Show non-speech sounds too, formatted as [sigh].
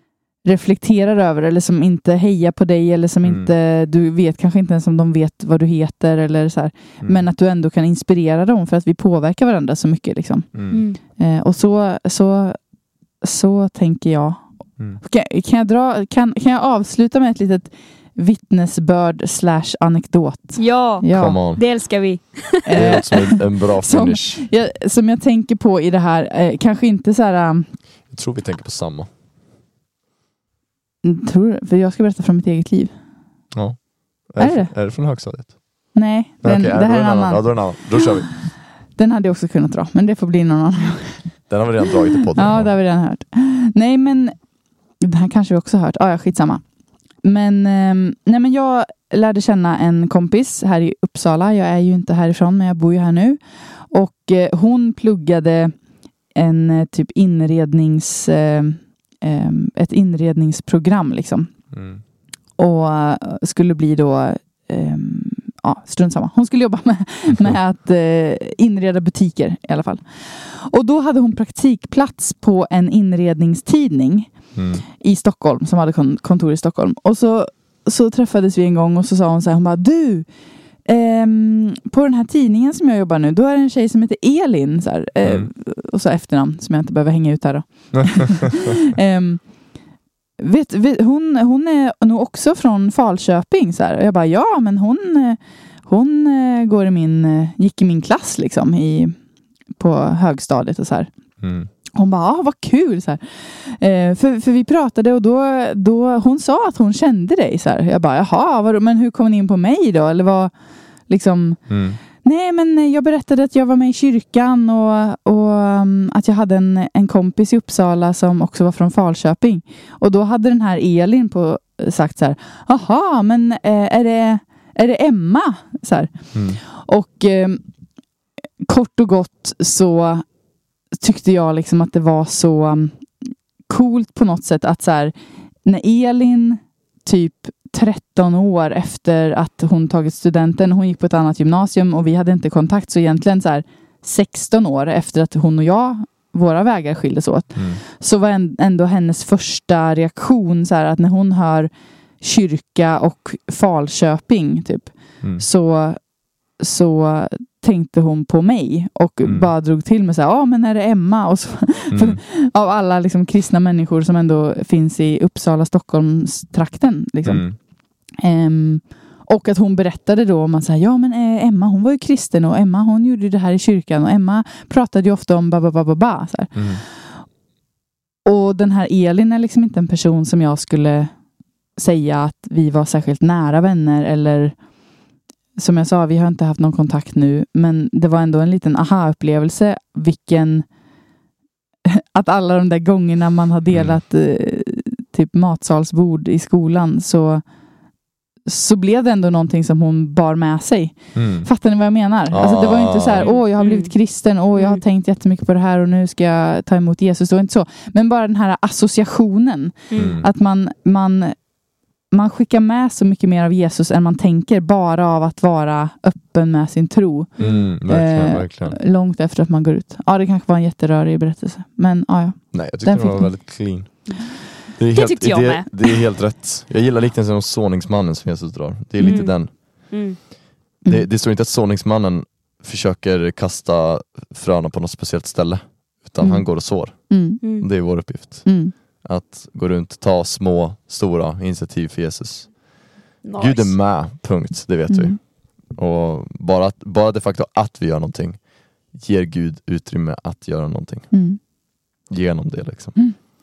reflekterar över eller som inte hejar på dig eller som Mm. inte, du vet kanske inte ens om de vet vad du heter eller så här. Mm. Men att du ändå kan inspirera dem för att vi påverkar varandra så mycket. Liksom. Mm. Mm. Eh, och så, så, så tänker jag. Mm. Kan, kan, jag dra, kan, kan jag avsluta med ett litet vittnesbörd slash anekdot? Ja, Come Ja, on. det älskar vi. [laughs] Det eh, låter som en, en bra [laughs] Som- finish. jag, som jag tänker på i det här, eh, kanske inte så här, um, Jag tror vi tänker på samma. tror, för jag ska berätta från mitt eget liv. Ja. Är det, det? är det från högstadiet? Nej, Nej, den, okej, det här är en Ja, annan. då är det en annan. Då kör vi. Den hade jag också kunnat dra, men det får bli någon annan. Den har vi redan dragit i podden. Ja, det har vi redan hört. Nej, men den här kanske vi också har hört. Ah, ja, skitsamma. Men, ehm, nej, men jag lärde känna en kompis här i Uppsala. Jag är ju inte härifrån, men jag bor ju här nu. Och eh, hon pluggade en eh, typ inrednings... Eh, ehm, ett inredningsprogram liksom. Mm. Och eh, skulle bli då... ehm, ja, strunt samma. Hon skulle jobba med, [laughs] med att eh, inreda butiker i alla fall. Och då hade hon praktikplats på en inredningstidning Mm. i Stockholm som hade kon- kontor i Stockholm. Och så, så träffades vi en gång och så sa hon så här, hon bara du, ehm, på den här tidningen som jag jobbar nu, då är det en tjej som heter Elin. Så här, eh, Mm. Och så efternamn som jag inte behöver hänga ut här då. [laughs] Ehm, vet, vet, hon, hon är nog också från Falköping. Så här. Och jag bara, ja men hon, hon eh, går i min, gick i min klass liksom i, på högstadiet och så här. Mm. Hon bara, ah, vad kul. Så. Eh, för, för vi pratade och då, då hon sa att hon kände dig. Så här. Jag bara, jaha, vadå, men hur kom ni in på mig då? Eller vad, liksom, Mm. nej men jag berättade att jag var med i kyrkan och, och um, att jag hade en, en kompis i Uppsala som också var från Falköping. Och då hade den här Elin på, sagt så här, jaha, men eh, är, det, är det Emma? Så. Mm. Och eh, kort och gott så tyckte jag liksom att det var så um, coolt på något sätt att så här, när Elin typ 13 år efter att hon tagit studenten, hon gick på ett annat gymnasium och vi hade inte kontakt så egentligen så här 16 år efter att hon och jag, våra vägar skildes åt, Mm. så var ändå hennes första reaktion så här att när hon hör kyrka och Falköping typ Mm. så, så tänkte hon på mig och Mm. bara drog till med så här, ja men är det Emma? Och så, Mm. av alla liksom kristna människor som ändå finns i Uppsala, Stockholmstrakten. Liksom. Ehm, och att hon berättade då om att så här, ja men eh, Emma hon var ju kristen och Emma hon gjorde ju det här i kyrkan och Emma pratade ju ofta om ba ba ba ba ba. Så. Mm. Och den här Elin är liksom inte en person som jag skulle säga att vi var särskilt nära vänner eller som jag sa, vi har inte haft någon kontakt nu, men det var ändå en liten aha-upplevelse vilken [laughs] att alla de där gångerna man har delat eh, typ matsalsbord i skolan så så blev det ändå någonting som hon bar med sig. Mm. Fattar ni vad jag menar? Alltså det var ju inte så här, Mm. åh jag har blivit Mm. kristen, åh jag har Mm. tänkt jättemycket på det här och nu ska jag ta emot Jesus. Det var inte så. Men bara den här associationen, Mm. att man, man, man skickar med så mycket mer av Jesus än man tänker, bara av att vara öppen med sin tro. Mm. Verkligen, Eh, verkligen. Långt efter att man går ut. Ja, det kanske var en jätterörig berättelse. Men ja, ja. Nej, jag tyckte Den den var väldigt clean. Det, är Det tyckte jag det, med. Det är helt rätt. Jag gillar liknelsen om såningsmannen som Jesus drar. Det är lite Mm. den. Mm. Det, Mm. det står inte att såningsmannen försöker kasta fröna på något speciellt ställe. Utan Mm. han går och sår. Mm. Mm. Det är vår uppgift. Mm. Att gå runt, ta små, stora initiativ för Jesus. Nice. Gud är med, punkt. Det vet vi. Mm. Och bara, att, bara det faktum att vi gör någonting ger Gud utrymme att göra någonting. Mm. Genom det liksom.